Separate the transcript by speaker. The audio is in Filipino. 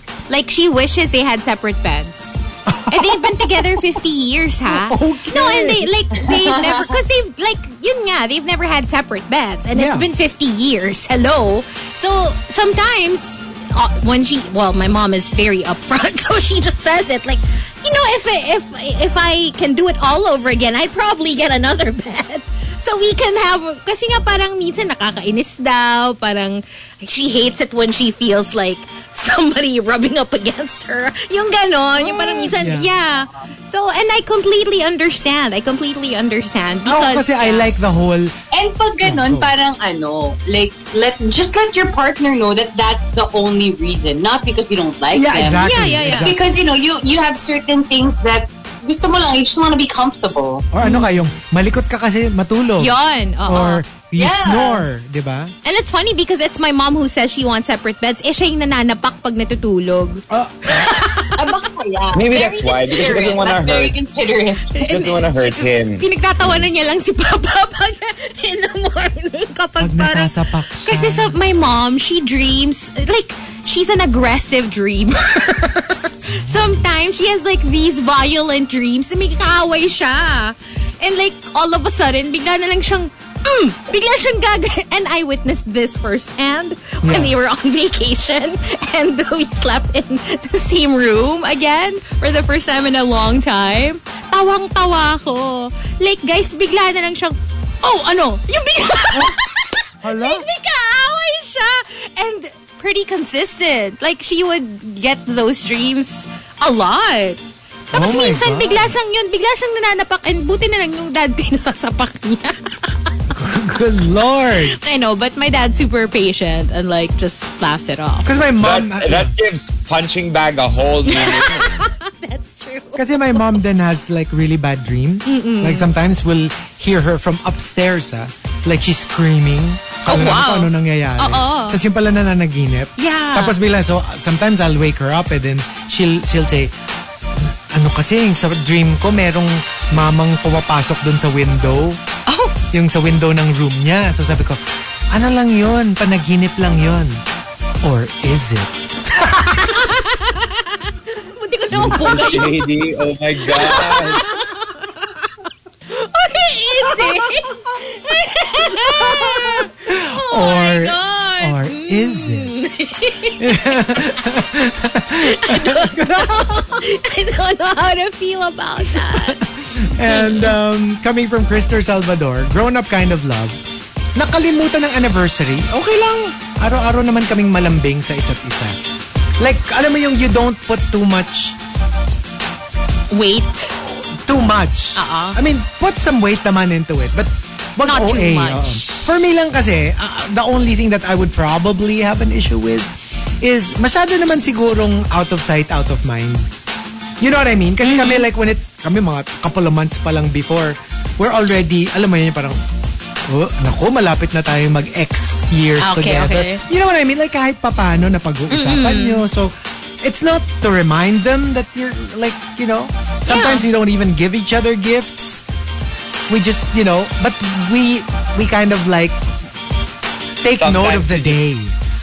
Speaker 1: Like she wishes they had separate beds. and they've been together 50 years, ha?
Speaker 2: Okay.
Speaker 1: No, and they like they've never cuz they've like yun nga, they've never had separate beds and it's
Speaker 2: Yeah.
Speaker 1: been 50 years. Hello. So sometimes uh, when she well, my mom is very upfront, so she just says it like you know, if I- if if I can do it all over again, I'd probably get another bed. So we can have kasi nga parang minsan nakakainis daw, parang she hates it when she feels like somebody rubbing up against her. Yung ganon, yung parang minsan,
Speaker 2: Oh, Yeah.
Speaker 1: yeah. So, and I completely understand. I completely understand
Speaker 2: Ako
Speaker 1: because
Speaker 2: kasi I
Speaker 1: yeah.
Speaker 2: like the whole,
Speaker 3: and pag
Speaker 2: Oh, go.
Speaker 3: ganun, parang ano, like, let, just let your partner know that that's the only reason. Not because you don't like
Speaker 2: yeah,
Speaker 3: them.
Speaker 2: exactly.
Speaker 1: Yeah, yeah, yeah.
Speaker 2: exactly.
Speaker 3: Because, you know, you, you have certain things that gusto mo lang, you just want to be comfortable.
Speaker 2: Or ano kayong, malikot ka kasi matulog.
Speaker 1: Yon, oo.
Speaker 2: Or you
Speaker 3: Yeah.
Speaker 2: snore, di ba?
Speaker 1: and it's funny because it's my mom who says she wants separate beds. Eh, siya yung nananapak pag natutulog.
Speaker 3: Ah, baka kaya.
Speaker 4: Maybe
Speaker 3: Very
Speaker 4: that's why, because he
Speaker 3: considerate.
Speaker 4: doesn't wanna
Speaker 3: That's very
Speaker 4: hurt.
Speaker 3: considerate.
Speaker 4: Doesn't want to hurt him.
Speaker 1: Pinagtatawanan niya lang si Papa pag in the morning kapag
Speaker 2: Pag
Speaker 1: parang...
Speaker 2: nasasapak siya.
Speaker 1: Kasi sa my mom, she dreams, like, she's an aggressive dreamer. Sometimes she has like these violent dreams na may kaaway siya. And like, all of a sudden, bigla na lang siyang, mm, bigla siyang gag. And I witnessed this firsthand when
Speaker 2: Yeah.
Speaker 1: we were on vacation and we slept in the same room again for the first time in a long time. Tawang-tawa ko. Like, guys, bigla na lang siyang, oh, ano? Yung bigla.
Speaker 2: Hala?
Speaker 1: Like, may kaaway siya. And pretty consistent. Like, she would get those dreams a lot. Tapos
Speaker 2: Oh my
Speaker 1: minsan,
Speaker 2: God.
Speaker 1: bigla siyang yun, bigla siyang nananapak. And buti na lang yung dad ko yung nasasapak niya.
Speaker 2: Good lord.
Speaker 1: I know, but my dad's super patient and like just laughs it off.
Speaker 2: Because my mom,
Speaker 4: That, that gives punching bag a whole new
Speaker 1: That's true.
Speaker 2: Kasi my mom then has like really bad dreams. Like sometimes we'll hear her from upstairs ah. Like she's screaming.
Speaker 1: Oh,
Speaker 2: Alam
Speaker 1: wow.
Speaker 2: ko ano nangyayari.
Speaker 1: Oo.
Speaker 2: Tapos yung pala nananaginip.
Speaker 1: Yeah.
Speaker 2: Tapos bigla, so sometimes I'll wake her up and then she'll, she'll say, ano kasi, sa dream ko merong mamang pumapasok dun sa window.
Speaker 1: Oh,
Speaker 2: Yung sa window ng room niya. So sabi ko, ano lang yun? Panaginip lang yun. Or is it?
Speaker 1: buti ko naman po
Speaker 4: This lady. Oh my god.
Speaker 2: Oh or,
Speaker 1: my God.
Speaker 2: Or is it?
Speaker 1: I don't know how to feel about that.
Speaker 2: And um, coming from Christopher Salvador, grown-up kind of love. Nakalimutan ng anniversary, okay lang. Araw-araw naman kaming malambing sa isa't isa. Like, alam mo yung you don't put too much
Speaker 1: Wait.
Speaker 2: too much.
Speaker 1: Oo.
Speaker 2: I mean, put some weight naman into it. But wag
Speaker 1: Uh-uh. Not too
Speaker 2: OA.
Speaker 1: much.
Speaker 2: oo. For me lang kasi, uh, the only thing that I would probably have an issue with is masyado naman sigurong out of sight, out of mind. You know what I mean?
Speaker 1: Mm-hmm.
Speaker 2: Kasi kami like when it's, kami mga couple of months pa lang before, we're already, alam mo yun, parang, oh, naku, malapit na tayo mag-X years
Speaker 1: Ah, Okay,
Speaker 2: together.
Speaker 1: okay.
Speaker 2: You know what I mean? Like kahit papano na pag-uusapan nyo. So, it's not to remind them that you're like, you know, sometimes we don't even give each other gifts. We just, you know, but we we kind of like take note of the day.